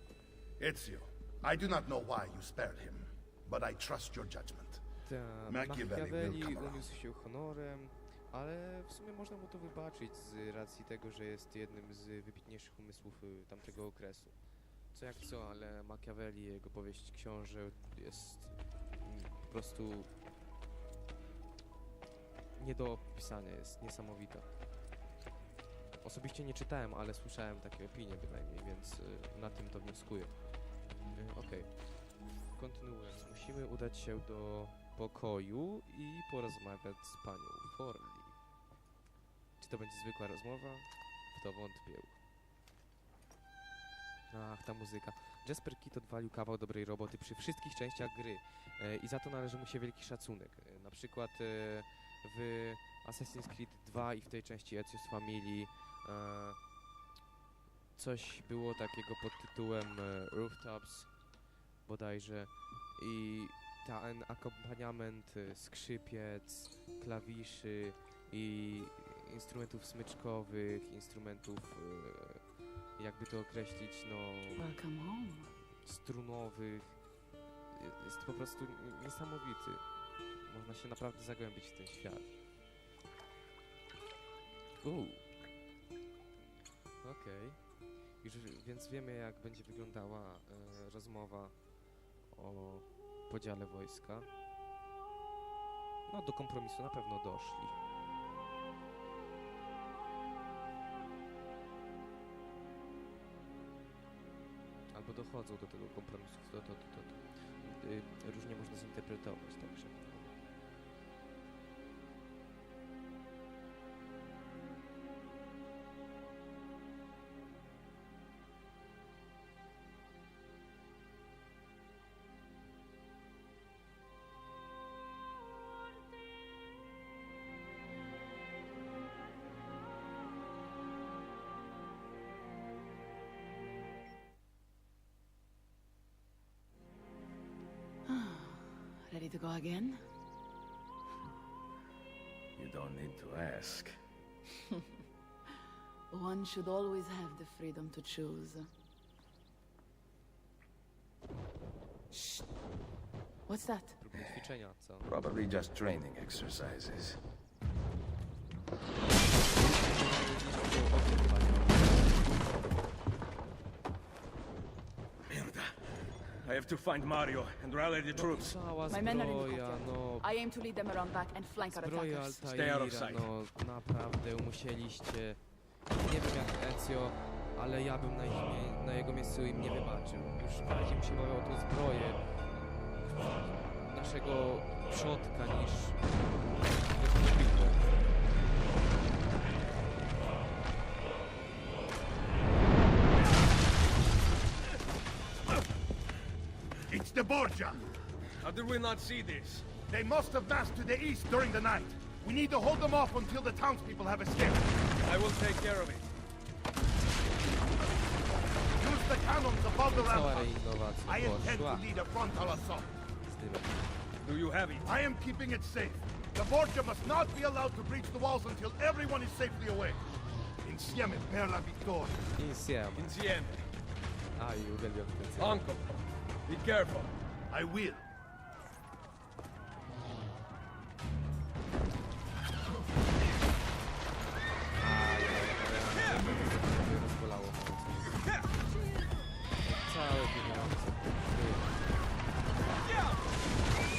Ezio, I do not know why you spared him, but I trust your judgment. Ta, Machiavelli uniósł się honorem, ale w sumie można mu to wybaczyć z racji tego, że jest jednym z wybitniejszych umysłów y, tamtego okresu. Co jak co, ale Machiavelli, jego powieść książę jest mm, po prostu nie do opisania, jest niesamowita. Osobiście nie czytałem, ale słyszałem takie opinie bynajmniej, więc y, na tym to wnioskuję. Y, Okej. Kontynuując, musimy udać się do pokoju i porozmawiać z panią Forli. Czy to będzie zwykła rozmowa? W to wątpię. Ach, ta muzyka. Jasper Kidd odwalił kawał dobrej roboty przy wszystkich częściach gry e, i za to należy mu się wielki szacunek. E, na przykład e, w Assassin's Creed 2 i w tej części Ezio's Family e, coś było takiego pod tytułem e, Rooftops bodajże i ten akompaniament y, skrzypiec, klawiszy i instrumentów smyczkowych, instrumentów y, jakby to określić, no Welcome home. strunowych y, jest po prostu niesamowity. Można się naprawdę zagłębić w ten świat. Uuu. Okej. Już w- więc wiemy jak będzie wyglądała e, rozmowa o podziale wojska. No do kompromisu na pewno doszli. Albo dochodzą do tego kompromisu. To, to, to, to. Y, różnie można zinterpretować także. To go again? You don't need to ask. One should always have the freedom to choose. Shh. What's that? Próbne ćwiczenia, co? Probably just training exercises. I have to find Mario and rally the troops. Cała My men are in the zbroja, courtyard. no... I aim to lead them around back and flank our Zbroja attackers. Stay out of Altaira, sight. no naprawdę musieliście... Nie wiem jak Ezio, ale ja bym na, ich mie- na jego miejscu im nie wybaczył. Już bardziej mi się bawiło o tą zbroję naszego przodka niż... Borgia! How did we not see this? They must have massed to the east during the night. We need to hold them off until the townspeople have escaped. I will take care of it. Use the cannons above the Cała rampart. I intend to lead a frontal assault. Do you have it? I am keeping it safe. The Borgia must not be allowed to breach the walls until everyone is safely away. Insieme per la vittoria. Insieme. Insieme. Aj, uwielbiam ten cytat. Uncle, be careful. I will.